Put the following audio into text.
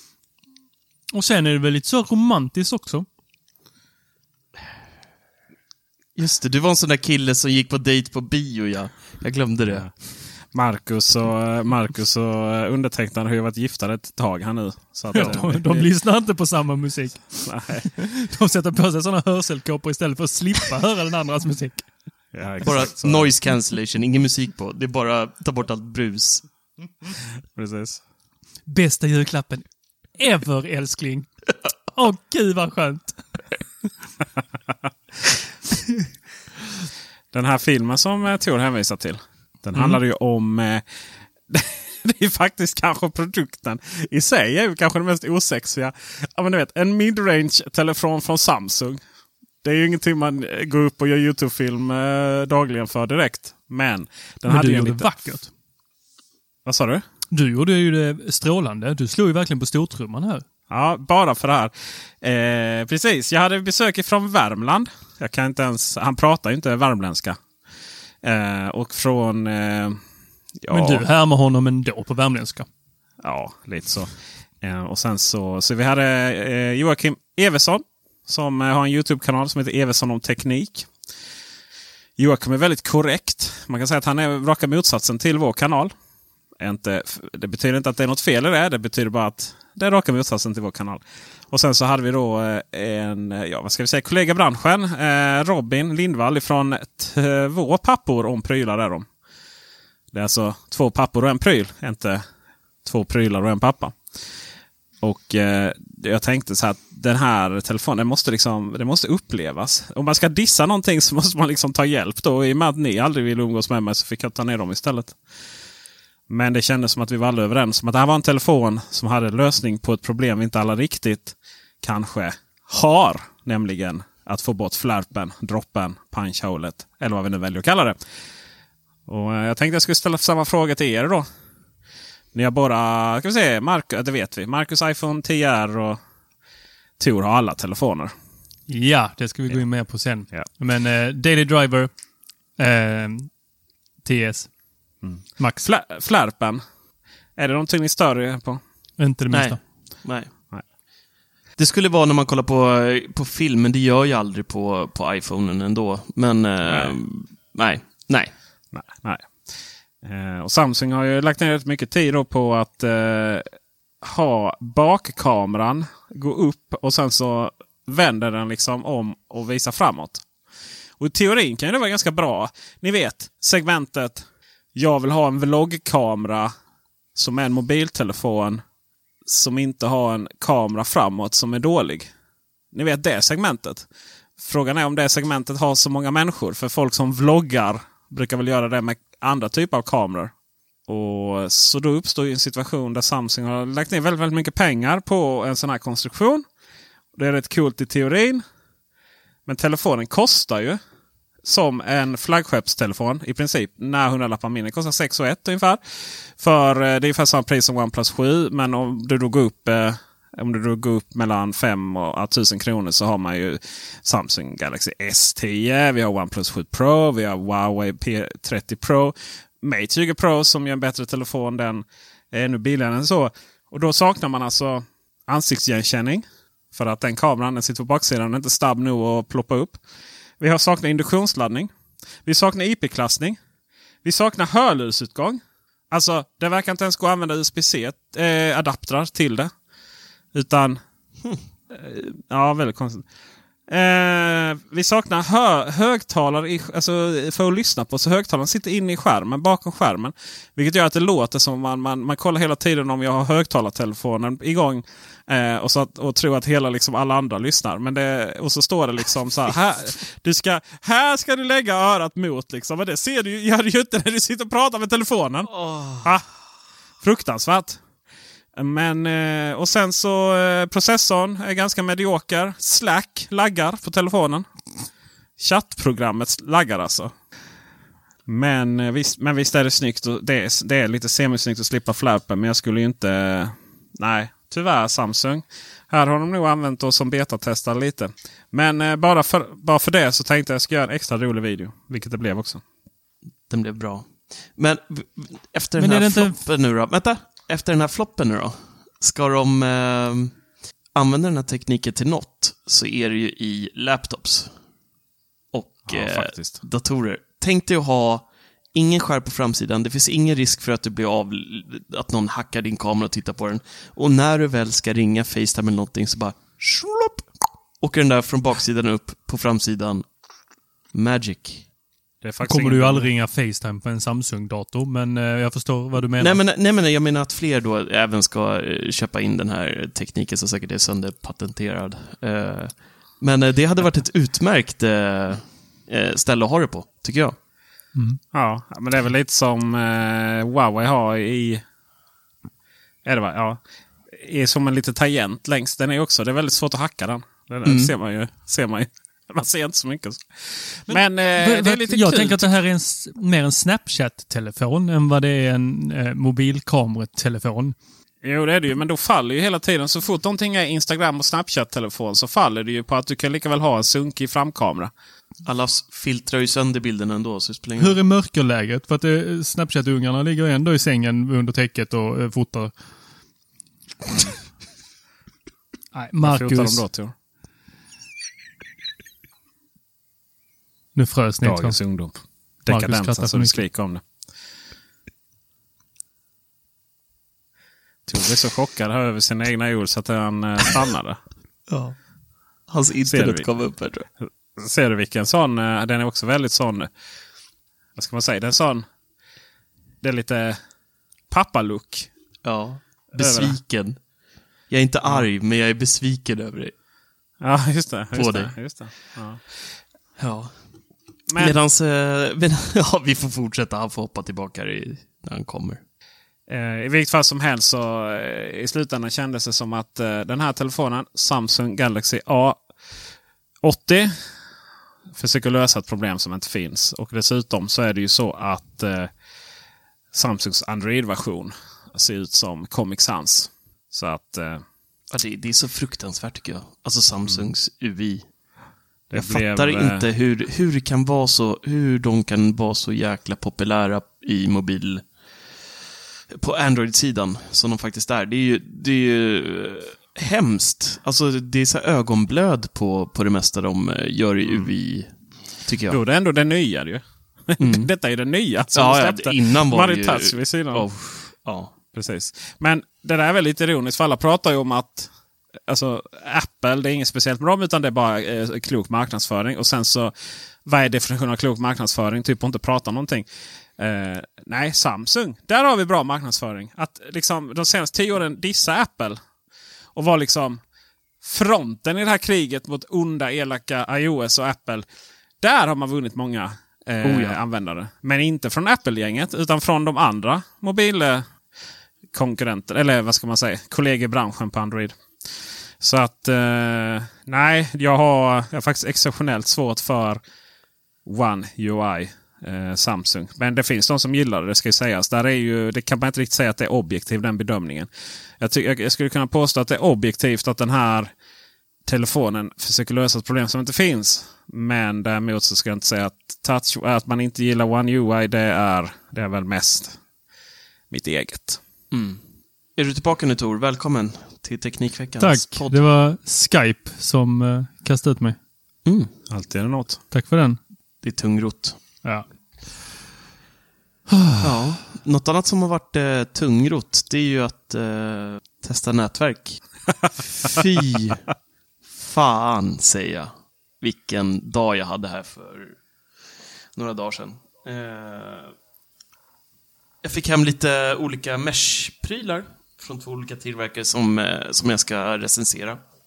Och sen är det väl lite så romantiskt också. Just det, du var en sån där kille som gick på dejt på bio, ja. Jag glömde det. Marcus och, Marcus och undertecknad har ju varit gifta ett tag här nu. Så att, eh, De, de lyssnar inte på samma musik. nej. De sätter på sig sådana hörselkåpor istället för att slippa höra den andras musik. Ja, exakt Bara så. noise cancellation, ingen musik på. Det är bara ta bort allt brus. Precis. Bästa julklappen ever, älskling. Åh, gud vad skönt. Den här filmen som eh, Tor hänvisar till. Den Mm. handlar ju om... Eh, det är faktiskt kanske produkten i sig är ju kanske det mest osexiga. Ja, men du vet, en midrange telefon från Samsung. Det är ju ingenting man eh, går upp och gör YouTube-film eh, dagligen för direkt. Men den Men hade du ju gjorde lite... vackert. Vad sa du? Du gjorde ju det strålande. Du slog ju verkligen på stortrumman här. Ja, bara för det här. Eh, precis, jag hade besök från Värmland. Jag kan inte ens, han pratar ju inte värmländska. Eh, och från... Eh, ja, Men du härmar honom ändå på värmländska. Ja, lite så. Eh, och sen så, så vi hade eh, Joakim Evesson som eh, har en YouTube-kanal som heter Evesson om teknik. Joakim är väldigt korrekt. Man kan säga att han är raka motsatsen till vår kanal. Inte, det betyder inte att det är något fel i det. Det betyder bara att det är raka motsatsen alltså till vår kanal. Och sen så hade vi då eh, en eh, ja, vad ska vi säga, kollega i branschen. Eh, Robin Lindvall ifrån två pappor om prylar. Är de. Det är alltså två pappor och en pryl. Inte två prylar och en pappa. Och eh, jag tänkte så här att den här telefonen den måste, liksom, den måste upplevas. Om man ska dissa någonting så måste man liksom ta hjälp. då. I och med att ni aldrig ville umgås med mig så fick jag ta ner dem istället. Men det kändes som att vi var alla överens om att det här var en telefon som hade lösning på ett problem vi inte alla riktigt kanske har. Nämligen att få bort flärpen, droppen, punchhålet eller vad vi nu väljer att kalla det. Och eh, Jag tänkte jag skulle ställa samma fråga till er då. Ni har bara, ska vi se, Marcus, det vet vi. Marcus iPhone 10R och Tor har alla telefoner. Ja, det ska vi gå in mer på sen. Ja. Men eh, Daily Driver, eh, TS, Max. Flä, flärpen, är det någonting ni stör er på? Inte det minsta. Nej. Nej. Nej. Det skulle vara när man kollar på, på film, men det gör jag aldrig på, på iPhonen ändå. Men, eh, nej. nej. Nej. nej. Eh, och Samsung har ju lagt ner rätt mycket tid då på att eh, ha bakkameran gå upp och sen så vänder den liksom om och visar framåt. Och i teorin kan ju det vara ganska bra. Ni vet segmentet. Jag vill ha en vloggkamera som är en mobiltelefon som inte har en kamera framåt som är dålig. Ni vet det segmentet. Frågan är om det segmentet har så många människor. För folk som vloggar brukar väl göra det med andra typer av kameror. Och Så då uppstår ju en situation där Samsung har lagt ner väldigt, väldigt mycket pengar på en sån här konstruktion. Det är rätt coolt i teorin. Men telefonen kostar ju som en flaggskeppstelefon i princip. När 100 lappar mindre. kostar 6 och 1 ungefär. För eh, det är ungefär samma pris som OnePlus 7. Men om du då går upp, eh, om du då går upp mellan 5 och 1000 kronor så har man ju Samsung Galaxy S10. Vi har OnePlus 7 Pro. Vi har Huawei P30 Pro. Mate 20 Pro som gör en bättre telefon. Den är ännu billigare än så. Och då saknar man alltså ansiktsigenkänning. För att den kameran den sitter på baksidan och inte snabb nog att ploppa upp. Vi har saknat induktionsladdning. Vi saknar IP-klassning. Vi saknar hörlursutgång. Alltså, det verkar inte ens gå att använda USB-C-adaptrar till det. Utan... Eh, ja, väldigt konstigt. Eh, vi saknar hö högtalare i, alltså, för att lyssna på. Så högtalaren sitter inne i skärmen, bakom skärmen. Vilket gör att det låter som man, man, man kollar hela tiden om jag har högtalartelefonen igång. Eh, och, så att, och tror att hela, liksom, alla andra lyssnar. Men det, och så står det liksom så här. här du ska, här ska du lägga örat mot. Liksom. Men det ser du, gör du ju inte när du sitter och pratar med telefonen. Ah, fruktansvärt. Men, eh, och sen så eh, processorn är ganska medioker. Slack laggar på telefonen. Chattprogrammet laggar alltså. Men eh, visst, men visst är det snyggt. Och det, är, det är lite semisnyggt att slippa flappen. Men jag skulle ju inte... Nej, tyvärr Samsung. Här har de nog använt oss som betatestare lite. Men bara, för, bara för det så tänkte jag att jag ska göra en extra rolig video. Vilket det blev också. Den blev bra. Men efter Men den är här det inte- floppen nu då? Vänta! Efter den här floppen nu då? Ska de eh, använda den här tekniken till något så är det ju i laptops. Och Ja, eh, datorer. Tänk dig att ha ingen skärm på framsidan. Det finns ingen risk för att du blir av, att någon hackar din kamera och tittar på den. Och när du väl ska ringa Facetime eller någonting så bara shlopp, åker den där från baksidan upp på framsidan. Magic. Det är faktiskt kommer du ju aldrig ringa Facetime på en Samsung-dator, men eh, jag förstår vad du menar. Nej men, nej men jag menar att fler då även ska eh, köpa in den här tekniken som säkert är sönderpatenterad. Eh, Men det hade varit ett utmärkt ställe att ha det på, tycker jag. Ja, men det är väl lite som Huawei har i... Är det va? Ja. Är som en liten tangent längst. Den är också, det är väldigt svårt att hacka den. Det där ser man ju. Ser man, ju. man ser inte så mycket. Men, eh, För- det är lite jag kul. tänker att det här är en, mer en Snapchat-telefon än vad det är en eh, mobilkameratelefon. Jo, det är det ju. Men då faller ju hela tiden. Så fort någonting är Instagram och Snapchat-telefon så faller det ju på att du kan lika väl ha en sunkig framkamera. Alla filtrar ju sönder bilden ändå, så det Hur är mörkerläget? För att eh, Snapchat-ungarna ligger ändå i sängen under täcket och eh, fotar. Nej, Marcus. då, Nu frös Nitron. Dagens ungdom. skrattar Dekadensen så du mycket. skriker om det. Tor blev så chockad här över sina egna ord så att han eh, stannade. Ja. Hans internet vi. kom upp här tror jag. Ser du vilken sån? eh, Den är också väldigt sån... Vad ska man säga? Den är sån... Det är lite pappa-look. Ja. Besviken. Jag är inte arg, men jag är besviken över dig. Ja, just det. Just På det, dig. Just det. Ja. Ja. Men, Medans, eh, men, ja, vi får fortsätta. Han får hoppa tillbaka i, när han kommer. eh, I vilket fall som helst så eh, i slutändan kändes det som att eh, den här telefonen, Samsung Galaxy A80, försöker lösa ett problem som inte finns. Och dessutom så är det ju så att eh, Samsungs Android-version ser ut som Comic Sans. Så att eh, Ja, det, det är så fruktansvärt tycker jag. Alltså Samsungs UI. Det Jag blev, fattar eh, inte hur, hur, det kan vara så, hur de kan vara så jäkla populära i mobil... På Android-sidan, som de faktiskt är. Det är ju, det är ju eh, hemskt. Alltså, det är så ögonblöd på, på det mesta de eh, gör i UI, tycker jag. Jo, det är ändå det nya ju. Detta är det nya som Ja, de ja, släppte. innan var det ju- vid sidan. Oh, ja. Precis. Men det där är väl lite ironiskt för alla pratar ju om att alltså, Apple, det är inget speciellt med dem utan det är bara eh, klok marknadsföring. Och sen så, vad är definitionen av klok marknadsföring? Typ att inte prata någonting. Eh, nej, Samsung. Där har vi bra marknadsföring. Att liksom de senaste tio åren dissa Apple. Och vara liksom fronten i det här kriget mot onda, elaka iOS och Apple. Där har man vunnit många eh, Oh ja. användare. Men inte från Apple-gänget utan från de andra mobilkonkurrenter. Eller vad ska man säga? Kollegor i branschen på Android. Så att eh, nej, jag har, jag har faktiskt exceptionellt svårt för One UI. Eh, Samsung. Men det finns de som gillar det, det ska ju sägas. Där är ju, det kan man inte riktigt säga att det är objektiv den bedömningen. Jag, ty- jag, skulle kunna påstå att det är objektivt att den här telefonen försöker lösa ett problem som inte finns. Men däremot så ska jag inte säga att, touch, att man inte gillar One UI, det är, det är väl mest mitt eget. Mm. Är du tillbaka nu Tor? Välkommen till Teknikveckans Tack. podd. Det var Skype som eh, kastade ut mig. Mm. Alltid är det något. Tack för den. Det är tungrot. Ja. Ja. Något annat som har varit eh, tungrot, det är ju att eh, testa nätverk. Fy fan, säger jag. Vilken dag jag hade här för några dagar sedan. Eh, jag fick hem lite olika mesh-prylar från två olika tillverkare som, eh, som jag ska recensera.